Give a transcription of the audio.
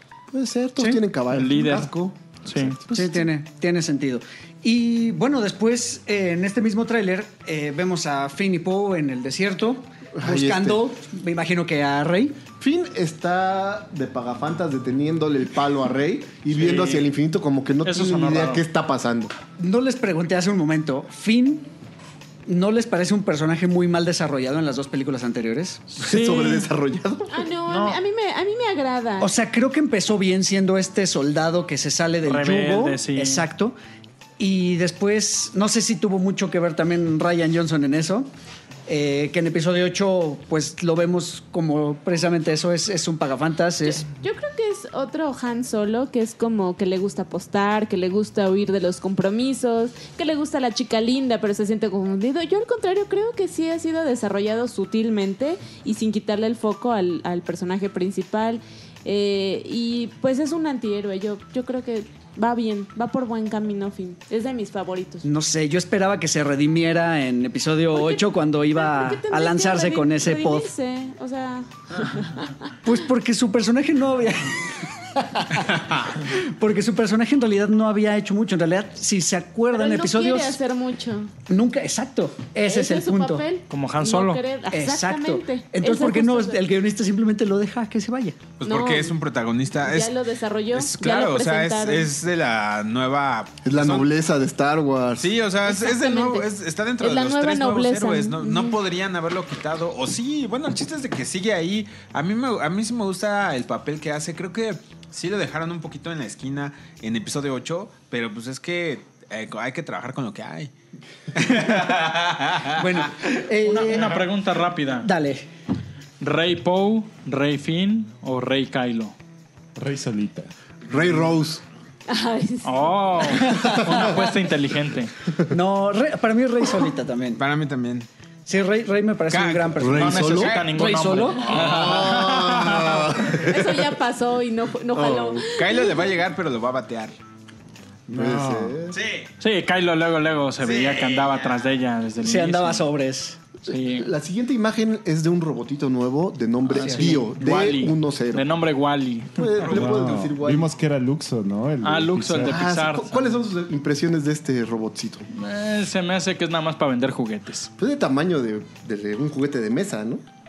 Puede ser, todos Sí. tienen caballo. El líder. casco. Sí. Pues Pues, sí, tiene, tiene sentido. Y bueno, después eh, en este mismo tráiler eh, vemos a Finn y Poe en el desierto Ay, buscando, me imagino que a Rey. Finn está de pagafantas deteniéndole el palo a Rey y viendo hacia el infinito como que no Eso tiene sonó ni idea raro. qué está pasando. No les pregunté hace un momento, Finn. ¿No les parece un personaje muy mal desarrollado en las dos películas anteriores? Sí. Sobredesarrollado. Ah, no, A, mí, a, mí me, a mí me agrada. O sea, creo que empezó bien siendo este soldado que se sale del Rebelde, yugo. sí. Exacto. Y después, no sé si tuvo mucho que ver también Ryan Johnson en eso. eh, que en episodio 8, pues lo vemos como precisamente eso: es, es un pagafantas, Yo- es Pues, Yo creo que es otro Han Solo, que es como que le gusta apostar, que le gusta huir de los compromisos, que le gusta la chica linda, pero se siente confundido. Yo al contrario creo que sí ha sido desarrollado sutilmente y sin quitarle el foco al, al personaje principal. Eh, y pues es un antihéroe, yo, yo creo que va bien, va por buen camino, fin. Es de mis favoritos. No sé, yo esperaba que se redimiera en episodio ¿Por qué- 8 cuando iba ¿Por qué tendría a que lanzarse redi- con ese pod. redimirse? O sea, Pues porque su personaje no había. porque su personaje en realidad no había hecho mucho. En realidad, si se pero acuerdan, él no episodios. quiere hacer mucho. Nunca, exacto. Ese es el su punto. papel. Como Han No Solo. querer- Exacto. Exactamente. Entonces, Esa ¿por qué no justo- el guionista simplemente lo deja que se vaya? Pues No. porque es un protagonista. Ya es, lo desarrolló. es- ya claro, lo o sea, es, presentaron. es de la nueva. Es la son- nobleza de Star Wars. Sí, o sea, es, es de nuevo, Exactamente. es- está dentro Es de la los nueva tres nobleza. nuevos héroes. No, No Ujú. podrían haberlo quitado. O sí, bueno, el chiste es de que sigue ahí. A mí, me, a mí sí me gusta el papel que hace. Creo que sí lo dejaron un poquito en la esquina en episodio 8, pero pues es que eh, hay que trabajar con lo que hay. Bueno, eh, Una, una pregunta rápida. dale. ¿Rey Poe, Rey Finn o Rey Kylo? Rey solita. Rey Rose. Ay, sí. Oh, una apuesta inteligente. No, Rey- para mí Rey solita también. Para mí también. Sí, Rey, Rey me parece Ca- un gran personaje. no Rey solo. necesita ningún Rey nombre. solo. Ah. Eso ya pasó y no, no jaló. Oh. Kylo le va a llegar, pero lo va a batear. Puede ser. Sí. Sí, Kylo luego, luego se veía que andaba tras de ella desde el Se andaba inicio. sobres. Sí. La siguiente imagen es de un robotito nuevo de nombre Dio, Ah, Wall-E. D10. De nombre Wally. Puede- Le No, puedes decir guay. vimos que era Luxo, ¿no? El Ah, Luxo, el de- Pixar. Ah, sí. Pixar. ¿Cu- ¿Cuáles son sus impresiones de este robotcito? Eh, se me hace que es nada más para vender juguetes. Pues de tamaño de, de- de un juguete de mesa, ¿no?